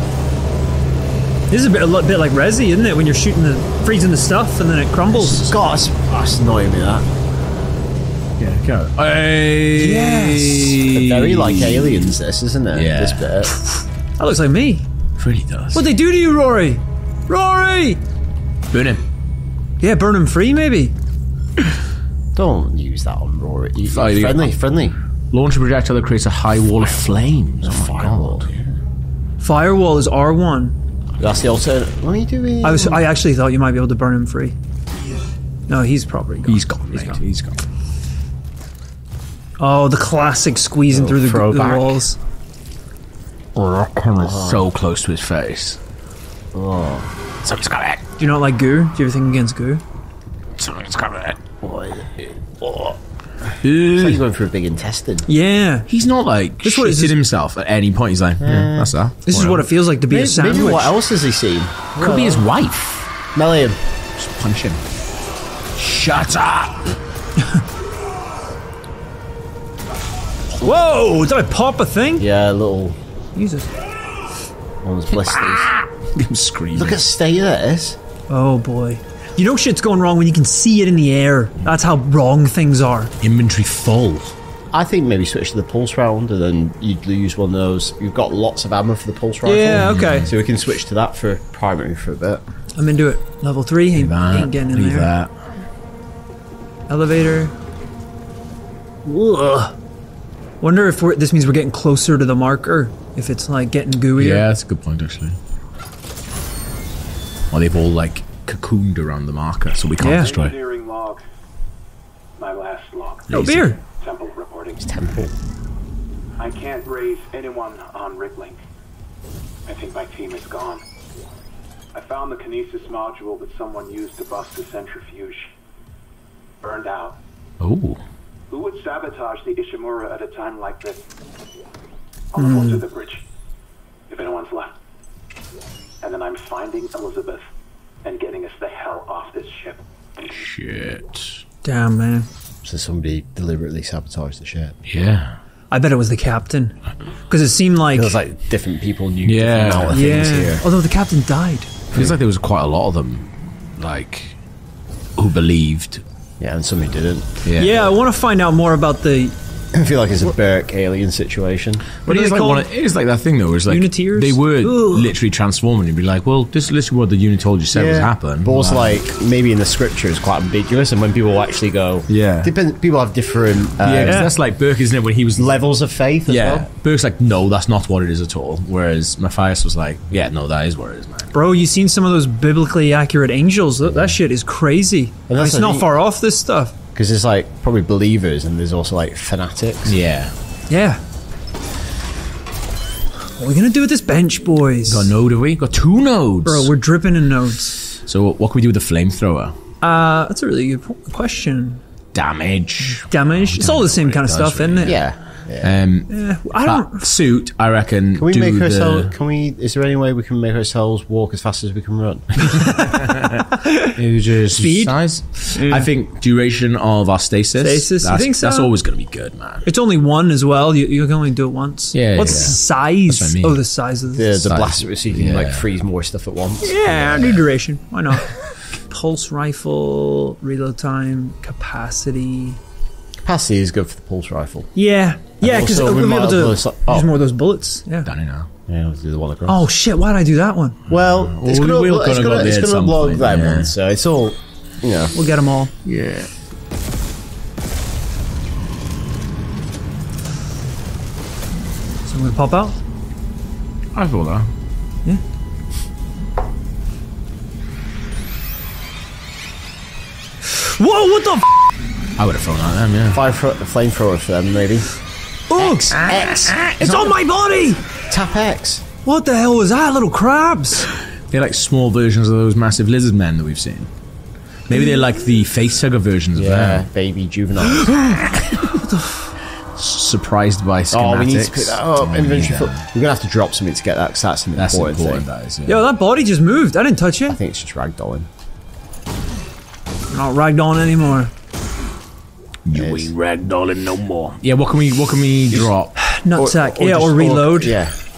This is a bit, a bit like Resi, isn't it? When you're shooting the freezing the stuff and then it crumbles. God, that's, that's annoying me. That Yeah, go. Hey. They're very like aliens. This isn't it? Yeah. This bit. That looks like me. really does. What'd they do to you, Rory? Rory! Burn him. Yeah, burn him free, maybe. Don't use that on Rory. You, Fire- friendly, friendly. Launch a projectile that creates a high wall of flames. Oh my god. Firewall is R1. That's the alternate. What are you doing? I was. I actually thought you might be able to burn him free. No, he's probably gone. He's gone, mate. He's gone. Oh, the classic squeezing oh, through the, the walls. Oh, that camera's so close to his face. Oh. Something's got it. Do you not like goo? Do you ever think against goo? Something's got it. Boy. Oh. It's like you're going through a big intestine. Yeah. He's not like This what it is- himself at any point. He's like, yeah, that's that. This is what it feels like to be a Maybe, sandwich. maybe what else has he seen? Could be his wife. Him. Just punch him. Shut up. Whoa! Did I pop a thing? Yeah, a little Jesus. one's blisters. I'm screaming. Look at state of. Oh boy. You know shit's going wrong when you can see it in the air. That's how wrong things are. Inventory full. I think maybe switch to the pulse round and then you'd use one of those. You've got lots of ammo for the pulse rifle. Yeah, okay. So we can switch to that for primary for a bit. I'm into it. Level three. Ain't, That, ain't getting in leave there. that. Elevator. Ugh. Wonder if we're, this means we're getting closer to the marker. If it's like getting gooier. Yeah, that's a good point actually. Well, they've all like cocooned around the marker, so we can't Yeah. destroy. it. Engineering log. My last log. Oh, no beer. Temple reporting. Temple. I can't raise anyone on Riglink. I think my team is gone. I found the kinesis module that someone used to bust the centrifuge. Burned out. Oh, Who would sabotage the Ishimura at a time like this? I'll hmm. go to the bridge. If anyone's left. And then I'm finding Elizabeth and getting us the hell off this ship. shit. Damn, man. So somebody deliberately sabotaged the ship. Yeah. I bet it was the captain. Because it seemed like. It was like different people knew Yeah. different amount of things yeah. here. Although the captain died. Feels like there was quite a lot of them, like who believed. Yeah, and some who didn't. Yeah. Yeah, I want to find out more about the. I feel like it's a Burke alien situation. But are it's they like one of, it is like that thing though. It's like Uniteers? they were Ugh. literally transforming. You'd be like, well, this is literally what the unitologist said was happening. But also, like, maybe in the scripture it's quite ambiguous, and when people actually go, Yeah. depend, people have different Yeah, yeah, 'cause that's like Burke, isn't it? When he was levels of faith as yeah, well. Burke's like, no, that's not what it is at all. Whereas Matthias was like, yeah, no, that is what it is, man. Bro, you seen some of those biblically accurate angels? That, that shit is crazy. And that's It's not thing- far off this stuff. Because there's like probably believers, and there's also like fanatics. Yeah, Yeah. What are we gonna do with this bench, boys? got a node, have we? Got two nodes. Bro, we're dripping in nodes. so what can we do with the flamethrower? Uh, that's a really good question. Damage. Damage. It's all the same kind of it does, stuff, isn't it? Yeah. Um, Yeah, I don't. that suit, I reckon. Can we do make the, ourselves? Can we? Is there any way we can make ourselves walk as fast as we can run? Maybe just Speed? size? I think duration of our stasis. Stasis, you think so? That's always going to be good, man. It's only one as well. You, you can only do it once. Yeah, What's yeah. the size? That's what I mean. Oh, the size of the the. the Size. blaster, so you can like freeze more stuff at once. Yeah, new duration. Why not? Pulse rifle, reload time, capacity. Capacity is good for the pulse rifle. Yeah, yeah, because also we'll we be might able as to well use oh. more of those bullets. Yeah. Done it now. Yeah, let's do the one across. Oh shit! Why did I do that one? well, it's we gonna, will it's gonna go gonna, there it's gonna some point, them yeah. one, so it's all, you know. We'll get them all. Yeah. So I'm gonna pop out. I thought that. Yeah. Whoa! What the? F- I would have thrown out them, yeah. Fire fr- flamethrower for them, maybe. Oh, X. X. it's on my body! Tap X. What the hell was that? Little crabs. They're like small versions of those massive lizard men that we've seen. Maybe they're like the face facehugger versions of Yeah, them. baby juvenile. What the f surprised by schematics. oh, we need to pick that up. Oh, we Inventory. need full- that. We're gonna have to drop something to get that because that's an That's important, important, thing. that is. Yeah. Yo, that body just moved. I didn't touch it. I think it's just ragdolling. Not ragdoll anymore. You ain't ragdolling no more. Yeah, what can we what can we drop? Nutsack. yeah, just- or reload. yeah,